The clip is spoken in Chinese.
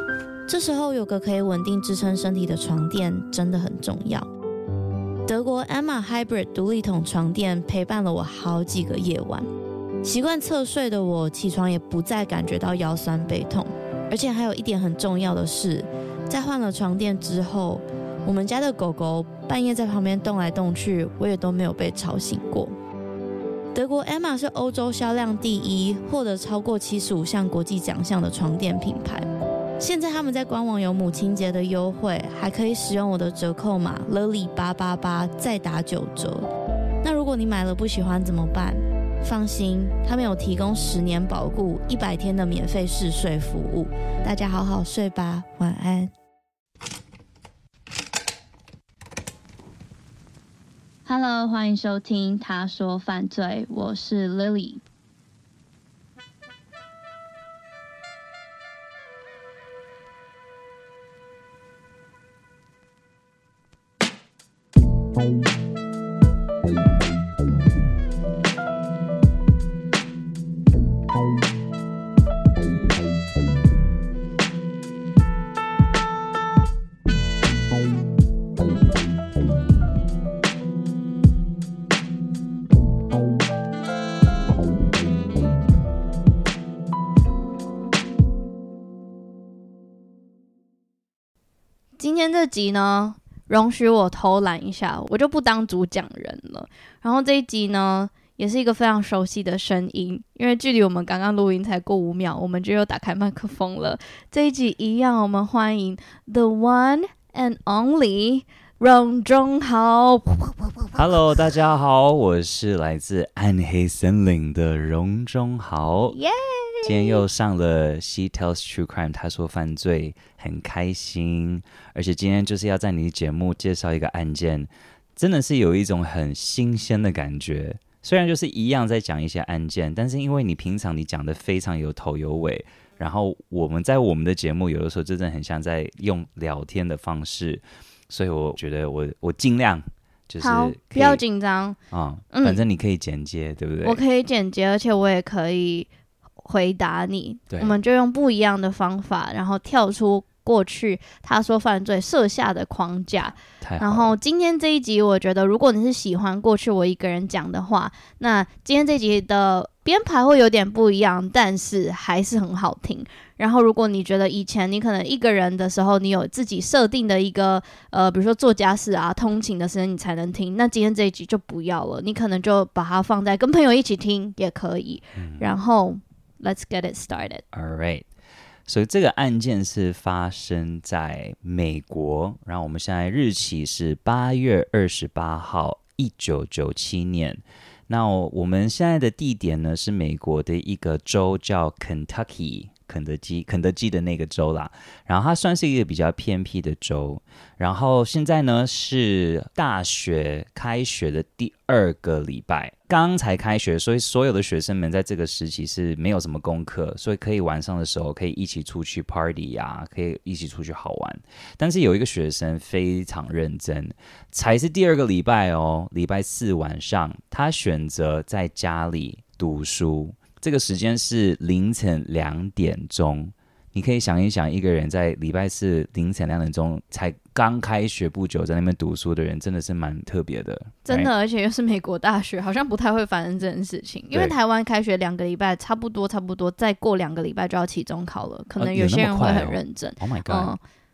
这时候有个可以稳定支撑身体的床垫真的很重要。德国 Emma Hybrid 独立筒床垫陪伴了我好几个夜晚，习惯侧睡的我起床也不再感觉到腰酸背痛。而且还有一点很重要的是，在换了床垫之后，我们家的狗狗半夜在旁边动来动去，我也都没有被吵醒过。德国 Emma 是欧洲销量第一，获得超过七十五项国际奖项的床垫品牌。现在他们在官网有母亲节的优惠，还可以使用我的折扣码 Lily 八八八再打九折。那如果你买了不喜欢怎么办？放心，他们有提供十年保固、一百天的免费试睡服务。大家好好睡吧，晚安。Hello，欢迎收听《他说犯罪》，我是 Lily。今天这集呢，容许我偷懒一下，我就不当主讲人了。然后这一集呢，也是一个非常熟悉的声音，因为距离我们刚刚录音才过五秒，我们就又打开麦克风了。这一集一样，我们欢迎 The One and Only 荣中豪。Hello，大家好，我是来自暗黑森林的荣中豪。耶。今天又上了 She Tells True Crime，她说犯罪很开心，而且今天就是要在你节目介绍一个案件，真的是有一种很新鲜的感觉。虽然就是一样在讲一些案件，但是因为你平常你讲的非常有头有尾，然后我们在我们的节目有的时候真的很像在用聊天的方式，所以我觉得我我尽量就是不要紧张啊，反正你可以剪接，嗯、对不对？我可以剪接，而且我也可以。回答你，对，我们就用不一样的方法，然后跳出过去他说犯罪设下的框架。然后今天这一集，我觉得如果你是喜欢过去我一个人讲的话，那今天这集的编排会有点不一样，但是还是很好听。然后如果你觉得以前你可能一个人的时候，你有自己设定的一个呃，比如说做家事啊、通勤的时间你才能听，那今天这一集就不要了，你可能就把它放在跟朋友一起听也可以。嗯、然后。Let's get it started. All right. 所以这个案件是发生在美国，然后我们现在日期是八月二十八号，一九九七年。那我们现在的地点呢是美国的一个州叫 Kentucky。肯德基，肯德基的那个州啦，然后它算是一个比较偏僻的州。然后现在呢是大学开学的第二个礼拜，刚才开学，所以所有的学生们在这个时期是没有什么功课，所以可以晚上的时候可以一起出去 party 呀，可以一起出去好玩。但是有一个学生非常认真，才是第二个礼拜哦，礼拜四晚上，他选择在家里读书。这个时间是凌晨两点钟，你可以想一想，一个人在礼拜四凌晨两点钟才刚开学不久，在那边读书的人，真的是蛮特别的。真的，而且又是美国大学，好像不太会发生这件事情。因为台湾开学两个礼拜，差不多差不多，再过两个礼拜就要期中考了，可能有些人会很认真。Oh my god！